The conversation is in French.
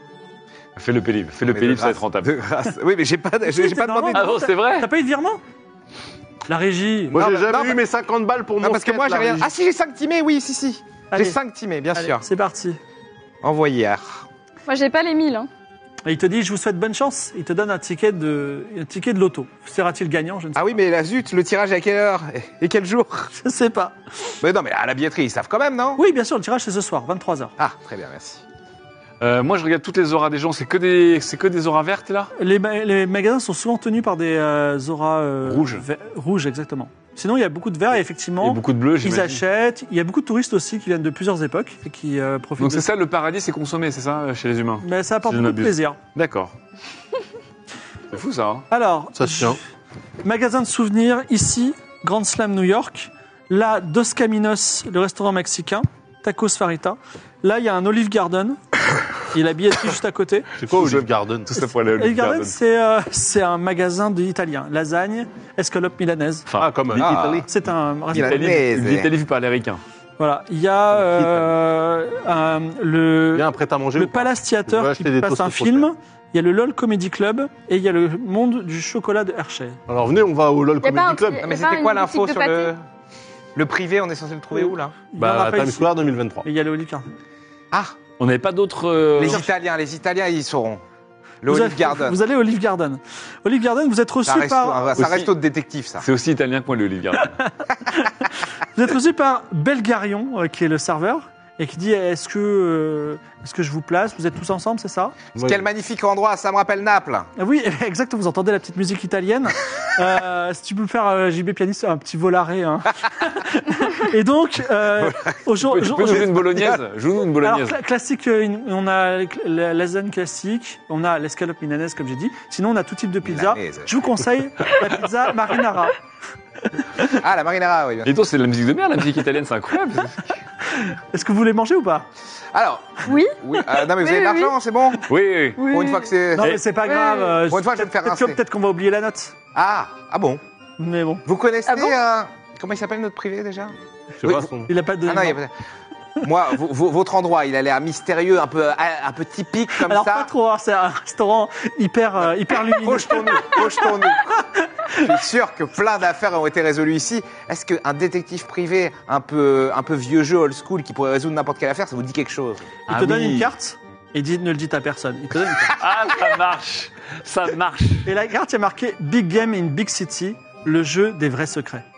Fais le pélib. Fais le Mais de pélib, ça va grâce. être rentable. De grâce. Oui, mais j'ai pas, j'ai j'ai pas demandé. Ah non, c'est vrai T'as pas eu de virement La régie Moi, Non, j'ai bah- non, jamais bah- eu mes 50 balles pour mon Non, parce que skate, moi, j'ai là, rien. mais- Ah, si, j'ai 5 timés, oui, si, si. Allez, J'ai 5 timés, bien allez, sûr. C'est parti. Envoyer. Moi, j'ai pas les 1000. Hein. Et Bah, il te dit, je vous souhaite bonne chance. Il te donne un ticket de, un ticket de loto. Sera-t-il gagnant Je ne sais Ah oui, mais la zut, le tirage est à quelle heure et quel jour je sais pas. Mais non, mais à la billetterie, ils savent quand même, non Oui, bien sûr, le tirage, c'est ce soir, 23h. Ah, très bien, merci. Euh, moi, je regarde toutes les auras des gens. C'est que des, c'est que des auras vertes là. Les, ma- les magasins sont souvent tenus par des euh, auras euh, Rouges. ve- rouges, exactement. Sinon, il y a beaucoup de verts et Et effectivement, beaucoup de bleus. ils j'imagine. achètent. Il y a beaucoup de touristes aussi qui viennent de plusieurs époques et qui euh, profitent. Donc de... c'est ça, le paradis, c'est consommé, c'est ça, euh, chez les humains. Mais ça apporte Je ne beaucoup de m'abuse. plaisir. D'accord. c'est fou ça. Hein Alors, Ça se tient. magasin de souvenirs ici, Grand Slam New York. Là, Dos Caminos, le restaurant mexicain, Tacos Farita. Là, il y a un Olive Garden. Il y a la billetterie juste à côté. C'est quoi Olive Garden Tout ça pour aller au Olive Olive Garden, Garden. c'est euh, c'est un magasin d'italien. Lasagne, escalope milanaise. Ah, comme euh, Ah. l'Italie. C'est un restaurant. Milanaise. L'Italie, l'Italie vue par les Ricains. Voilà, il y a euh, un- Il y a le, un prêt à manger. le ou pas Palace Je vais Theater qui acheter des passe toasts un au film, il y a le LOL Comedy Club et il y a le monde du chocolat de Hershey. Alors venez, on va au LOL Y a pas un Comedy Club. petit- Non, mais C'est pas c'était quoi une l'info boutique sur de le... le privé On est censé le trouver où, là Il y en a Bah, pas Times ici. Square 2023. Et il y a le Olive Garden. Ah, On n'avait pas d'autres. euh, les Italiens, les Italiens, ils sauront. Le Vous Olive allez- Garden. Vous allez au Olive Garden. Olive Garden, vous êtes Ça reçu reste, par, un- ça Aussi- reste au détective, ça. C'est aussi italien que moi, le Olive Garden. vous êtes reçu par Belgarion, euh, qui est le serveur, et qui dit est-ce que, euh, est-ce que je vous place Vous êtes tous ensemble, c'est ça Ouais. Quel magnifique endroit, ça me rappelle Naples. Ah Oui, exact. Vous entendez la petite musique italienne. Euh, si tu peux faire euh, JB pianiste, un petit volaré. Hein. et donc, euh, Tu peux- aujourd'hui, tu peux jouer une bolognaise Joue-nous une Alors, bolognaise. cla- classique, euh, une- on a la lasagne classique, on a l'escalope milanaise, comme j'ai dit. Sinon, on a tout type de pizza. Milanaise. Je vous conseille la pizza marinara. Ah, la marinara, oui. bien sûr. Et toi, c'est de la musique de merde, la musique italienne, c'est incroyable. Est-ce que vous voulez manger ou pas Alors, Oui oui, euh, non, mais vous Oui, avez de oui, l'argent, c'est bon Oui, oui. Oui. Pour une fois que c'est. Non, mais c'est pas Ouais. grave. euh, Pour une fois, je vais me faire peut-être, que- rincer. peut-être qu'on va oublier la note. Ah, ah bon Mais bon, Vous connaissez. Ah bon euh, comment il s'appelle notre privé déjà Je sais Oui. pas son nom. il a pas de. Ah non, il y a- Moi, vo- vo- votre endroit, il a l'air mystérieux, un peu, euh, un peu typique comme Alors pas ça. trop, hein, c'est un restaurant hyper, euh, hyper lumineux. Projetons-nous, projetons-nous. Je suis sûr que plein d'affaires ont été résolues ici. Est-ce qu'un détective privé un peu, un peu vieux jeu old school qui pourrait résoudre n'importe quelle affaire, ça vous dit quelque chose Il Ah te donne oui. une carte et dit ne le dites à personne. Il te donne une carte. Ah, ça marche. Ça marche. Et la carte est marquée Big Game in Big City, le jeu des vrais secrets.